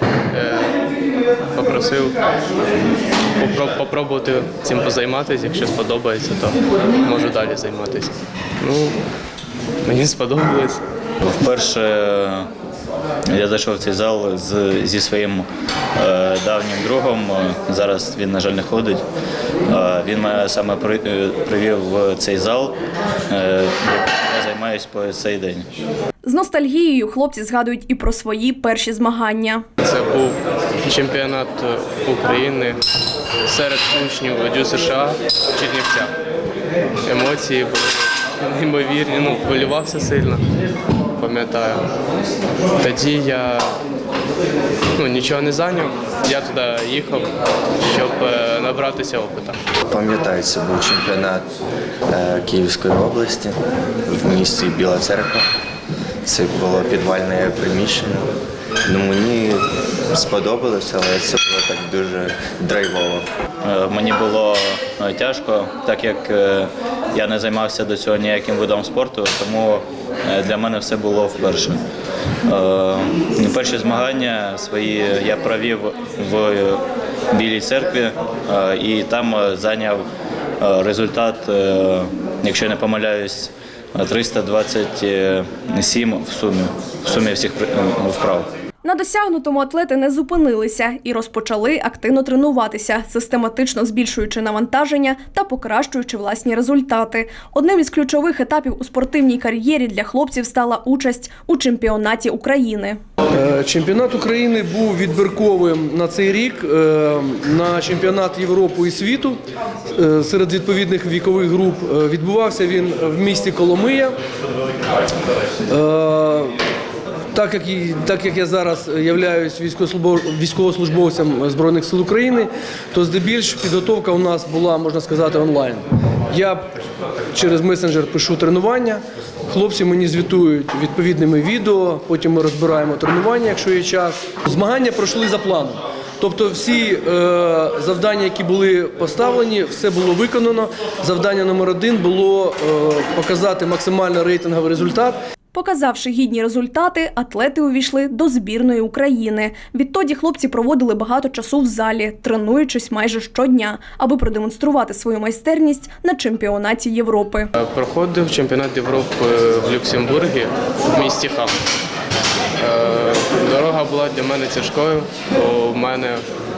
Е, Попросив попро- попробувати цим позайматися. Якщо сподобається, то можу далі займатися. Ну, мені сподобалось. Вперше я зайшов в цей зал з, зі своїм е, давнім другом. Е, Зараз він, на жаль, не ходить. Е, він мене саме при, е, привів в цей зал, е, я займаюся по цей день. З ностальгією хлопці згадують і про свої перші змагання. Це був чемпіонат України серед учнів ДЮ США в Чернівцях. Емоції були неймовірні, ну, хвилювався сильно, пам'ятаю. Тоді я ну, нічого не зайняв, я туди їхав, щоб е, набратися опиту. Пам'ятаю, це був чемпіонат е, Київської області в місті Біла Церква. Це було підвальне приміщення. Ну, мені сподобалось, але це було так дуже драйвово. Е, Мені було е, тяжко, так як е, я не займався до цього ніяким видом спорту, тому для мене все було вперше. Перші змагання свої я провів в Білій церкві і там зайняв результат, якщо не помиляюсь, 327 в сумі, в сумі всіх вправ. На досягнутому атлети не зупинилися і розпочали активно тренуватися, систематично збільшуючи навантаження та покращуючи власні результати. Одним із ключових етапів у спортивній кар'єрі для хлопців стала участь у чемпіонаті України. Е, Чемпіонат України був відбірковим на цей рік е, на чемпіонат Європи і світу е, серед відповідних вікових груп. Відбувався він в місті Коломия. Так як, так як я зараз являюсь військовослужбов- військовослужбовцем Збройних сил України, то здебільш підготовка у нас була, можна сказати, онлайн. Я через месенджер пишу тренування. Хлопці мені звітують відповідними відео, потім ми розбираємо тренування, якщо є час. Змагання пройшли за планом. Тобто всі е, завдання, які були поставлені, все було виконано. Завдання номер один було е, показати максимально рейтинговий результат. Показавши гідні результати, атлети увійшли до збірної України. Відтоді хлопці проводили багато часу в залі, тренуючись майже щодня, аби продемонструвати свою майстерність на чемпіонаті Європи. Проходив чемпіонат Європи в Люксембургі в місті Хам. Е, Дорога була для мене тяжкою, бо в мене